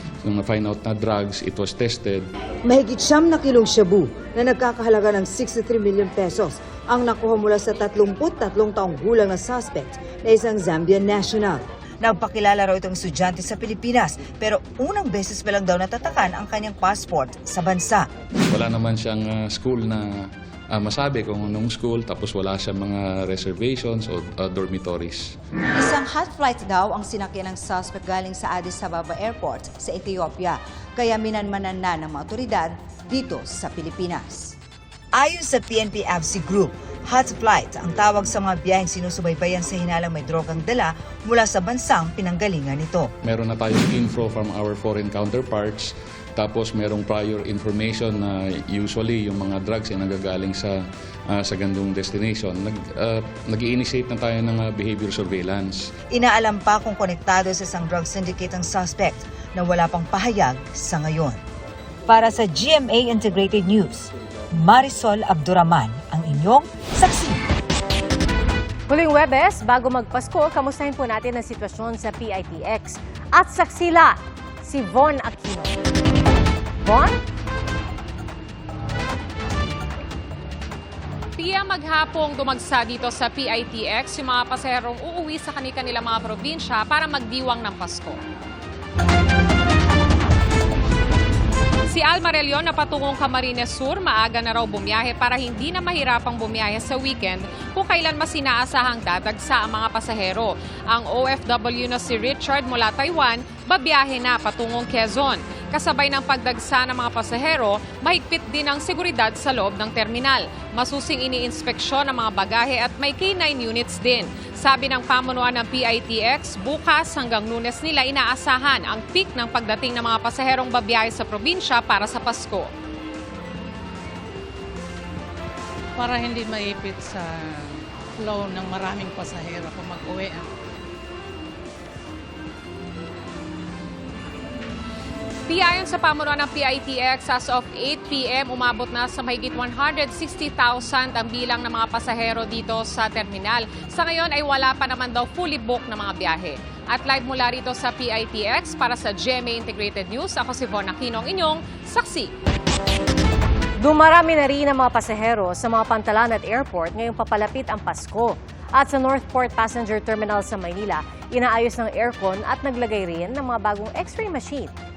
Nung na-find out na drugs, it was tested. Mahigit siyam na kilong shabu na nagkakahalaga ng 63 million pesos ang nakuha mula sa 33 taong gulang na suspect na isang Zambian national. Nagpakilala raw itong estudyante sa Pilipinas pero unang beses pa lang daw natatakan ang kanyang passport sa bansa. Wala naman siyang ah, school na ah, masabi kung anong school, tapos wala siyang mga reservations o ah, dormitories. Isang hot flight daw ang sinakyan ng suspect galing sa Addis Ababa Airport sa Ethiopia. Kaya minanmanan na ng mga otoridad dito sa Pilipinas. Ayon sa PNP AFC Group, hot flight ang tawag sa mga biyaheng sinusubaybayan sa hinalang may drogang dala mula sa bansang pinanggalingan nito. Meron na tayong info from our foreign counterparts, tapos merong prior information na usually yung mga drugs ay nagagaling sa ah, sa gandong destination. Nag, ah, nag-i-initiate na tayo ng ah, behavior surveillance. Inaalam pa kung konektado sa isang drug syndicate ang suspect na wala pang pahayag sa ngayon. Para sa GMA Integrated News, Marisol Abduraman ang inyong saksi. Huling Webes, bago magpasko, kamustahin po natin ang sitwasyon sa PITX. At saksila, si Von Aquino. Von? Tiya maghapong dumagsa dito sa PITX yung mga pasaherong uuwi sa kanilang mga probinsya para magdiwang ng Pasko. Si Alma Relion na patungong Camarines Sur, maaga na raw bumiyahe para hindi na mahirapang bumiyahe sa weekend kung kailan mas inaasahang dadagsa ang mga pasahero. Ang OFW na si Richard mula Taiwan, babiyahe na patungong Quezon. Kasabay ng pagdagsa ng mga pasahero, mahigpit din ang seguridad sa loob ng terminal. Masusing iniinspeksyon ang mga bagahe at may K9 units din. Sabi ng pamunuan ng PITX, bukas hanggang lunes nila inaasahan ang peak ng pagdating ng mga pasaherong babiyahe sa probinsya para sa Pasko. para hindi maipit sa flow ng maraming pasahero kung mag-uwi. Piyayon sa pamunuan ng PITX, as of 8 p.m., umabot na sa mahigit 160,000 ang bilang ng mga pasahero dito sa terminal. Sa ngayon ay wala pa naman daw fully booked na mga biyahe. At live mula rito sa PITX para sa GMA Integrated News, ako si Von Aquino, inyong saksi. Dumarami na rin ang mga pasahero sa mga pantalan at airport ngayong papalapit ang Pasko. At sa Northport Passenger Terminal sa Maynila, inaayos ng aircon at naglagay rin ng mga bagong x-ray machine.